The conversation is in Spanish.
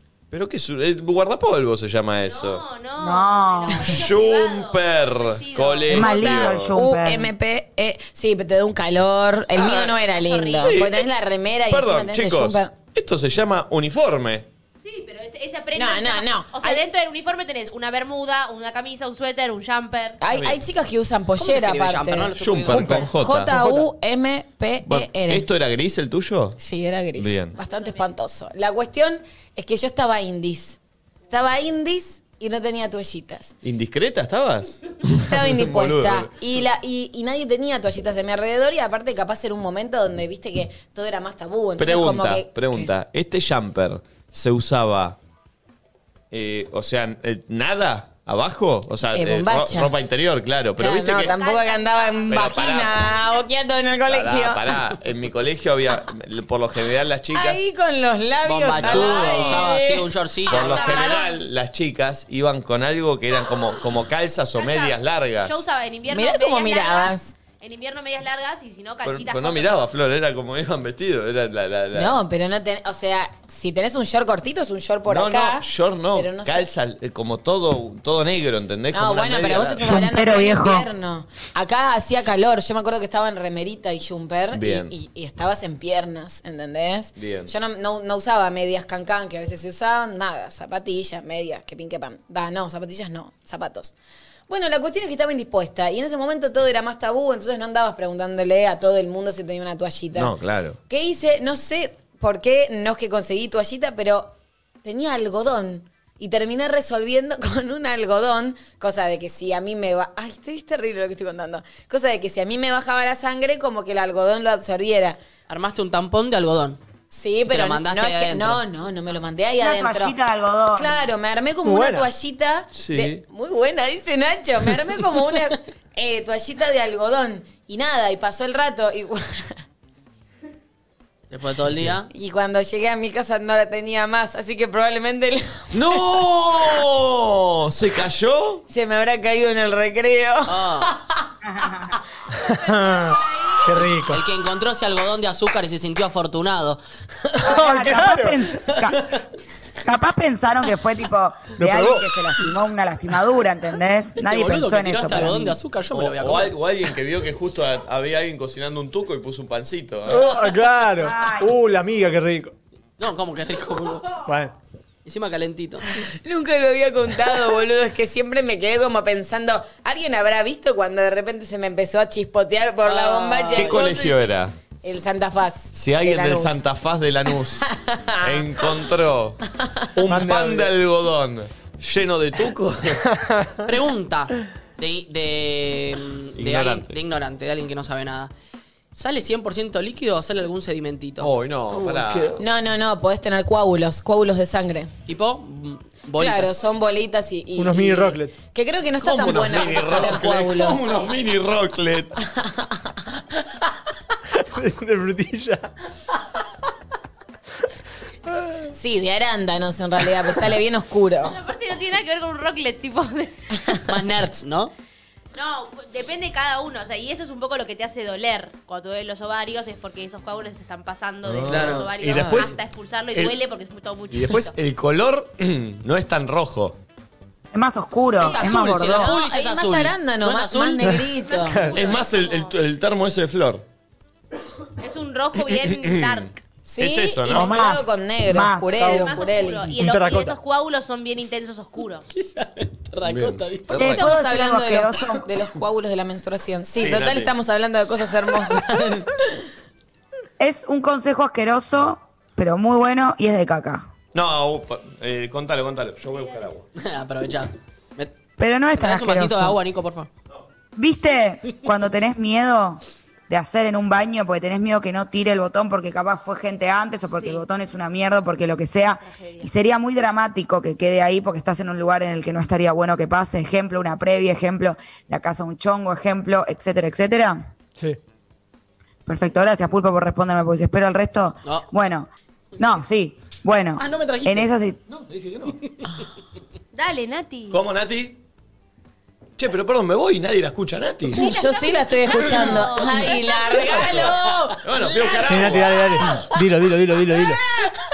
¿Pero qué es? el guardapolvo se llama eso. No, no. No. Jumper. Colegio. Es más lindo el jumper. UMP, eh, sí, pero te da un calor. El Ah, mío no era lindo. sí. Ponés la remera y encima Perdón, tenés el chicos. jumper. Esto se llama uniforme. Sí, pero es- esa prenda. No, se no, llama- no. O sea, Hay- dentro del uniforme tenés una bermuda, una camisa, un suéter, un jumper. Hay, hay chicas que usan se pollera escribe aparte. jumper? No lo estoy Jumper con J. Bueno, J-U-M-P-E-R. ¿Esto era gris el tuyo? E Sí, era gris. Bien. Bastante espantoso. La cuestión es que yo estaba indis. Estaba indis y no tenía toallitas. ¿Indiscreta estabas? Estaba indispuesta. Boludo. Y, la, y, y nadie tenía toallitas en mi alrededor y aparte capaz era un momento donde viste que todo era más tabú. Entonces como Pregunta, que... pregunta. ¿Este jumper se usaba, eh, o sea, eh, nada abajo? O sea, Eh, eh, ro- bombacha. ropa interior, claro. Pero Claro, viste no, que... tampoco que andaba en Pero vagina pará. boqueando en el colegio. Pará, pará. En mi colegio había, por lo general, las chicas... Ahí con los labios Bombachudo, al aire. usaba así un shortcito. Por lo Ah, general, las chicas iban con algo que eran como, como calzas o medias largas. Yo usaba en invierno. Mirá cómo medias mirabas. largas, en invierno medias largas y si no Pero, calcitas. pero no cortas. miraba, Flor, era como iban vestidos. Era la, la- la- No, pero no tenés... O sea, si tenés un short cortito es un short por no, acá. no, short no, pero no sé. calza eh, como todo, todo negro, ¿entendés? No, Como una bueno, media pero vos larga. estás hablando Jumpero de viejo. invierno. Acá hacía calor. Yo me acuerdo que estaba en remerita y jumper y, Bien. y- y estabas en piernas, ¿entendés? Bien. Yo no, no- no usaba medias cancán, que a veces se usaban, nada, zapatillas, medias, que pin que pan. Va, no, zapatillas no, zapatos. Bueno, la cuestión es que estaba indispuesta y en ese momento todo era más tabú, entonces no andabas preguntándole a todo el mundo si tenía una toallita. No, claro. ¿Qué hice? No sé por qué, no es que conseguí toallita, pero tenía algodón. Y terminé resolviendo con un algodón, cosa de que si a mí me va... Ay, estoy- es terrible lo que estoy contando. Cosa de que si a mí me bajaba la sangre, como que el algodón lo absorbiera. Armaste un tampón de algodón. Sí, te pero lo mandaste no, ahí es que, adentro. no, no, no me lo mandé ahí Una adentro. toallita de algodón. Claro, me armé como Muy una buena. toallita. Sí. de- muy buena, dice Nacho. Me armé como una eh, toallita de algodón. Y nada, y pasó el rato. Y... Después de todo el día. Y cuando llegué a mi casa no la tenía más, así que probablemente la- ¡No! ¿Se cayó? se me habrá caído en el recreo. Ah, Qué rico. el que encontró ese algodón de azúcar y se sintió afortunado. Ah, capaz, claro. pens- ca- capaz pensaron que fue tipo de Lo alguien probó. que se lastimó una lastimadura, ¿entendés? Nadie Este pensó boludo que en tiró eso. este para algodón mí. de azúcar, yo O, me lo voy a o comer. al- o alguien que vio que justo a- había alguien cocinando un tuco y puso un pancito. ¿eh? Ah, claro. Ay. Uh, la amiga, qué rico. No, como que rico, boludo. Bueno. Encima calentito. Nunca lo había contado, boludo. Es que siempre me quedé como pensando, ¿alguien habrá visto cuando de repente se me empezó a chispotear por la Ah. bombacha? ¿Qué de colegio coso? era? El Santa Faz. Si alguien de del Lanús. Santa Faz de Lanús encontró un Mande pan de audio. algodón lleno de tuco, Pregunta de, de, de Ignorante. alguien, de ignorante, de alguien que no sabe nada. ¿Sale 100% líquido o sale algún sedimentito? Uy, no, pará. No, no, no, podés tener coágulos, coágulos de sangre. Tipo, mm, bolitas. Claro, son bolitas y. y- Unos y- mini rocklets. Que creo que no está Como tan unos bueno que mini te salgan rocklet, coágulos. como unos mini rocklet. de frutilla. Sí, de arándanos en realidad, pero sale bien oscuro. Aparte no tiene nada que ver con un rocklet tipo de... Más nerds, ¿no? No, depende de cada uno. O sea, y eso es un poco lo que te hace doler cuando te duelen los ovarios, es porque esos coágulos te están pasando de Ah. Claro. los Y ovarios después- hasta expulsarlo y el- duele porque es todo mucho. Y después el color no es tan rojo. Es más oscuro, Es azul, si la No, es más arándano, más, más negrito. Es más el, el- el termo ese de flor. Es un rojo bien dark. Sí, es eso, y ¿no? mezclado Más, con negro, más, oscurelo, Es más oscureli. oscuro. Y, Un el- y terracota. esos coágulos son bien intensos oscuros. Terracota, ¿Por qué estamos hablando de algo los, de los coágulos de la menstruación? Sí, Sí, total Nati. estamos hablando de cosas hermosas. Es un consejo asqueroso, pero muy bueno y es de caca. No, upa, eh, contalo, contalo. Yo voy a buscar agua. Aprovechá. Pero no es tan ¿Traes un vasito de asqueroso. agua, Nico, por favor? ¿Viste cuando tenés miedo de hacer en un baño porque tenés miedo que no tire el botón porque capaz fue gente antes o porque el botón es una mierda o porque lo que sea? Y sería muy dramático que quede ahí porque estás en un lugar en el que no estaría bueno que pase. Ejemplo, una previa, ejemplo, la casa de un chongo, ejemplo, etcétera, etcétera. Sí. Perfecto, gracias Pulpo por responderme porque si espero el resto. No. Bueno, no, sí, bueno. Ah, no me trajiste. En esa si- No, dije que no. Dale, Nati. ¿Cómo, Nati? Che, pero perdón, me voy y nadie la escucha, Nati. Sí, yo sí la estoy escuchando. ¡Ay, la regalo! Bueno, fui a buscar Sí, agua. Nati, dale, dale. Dilo, dilo, dilo, dilo, dilo.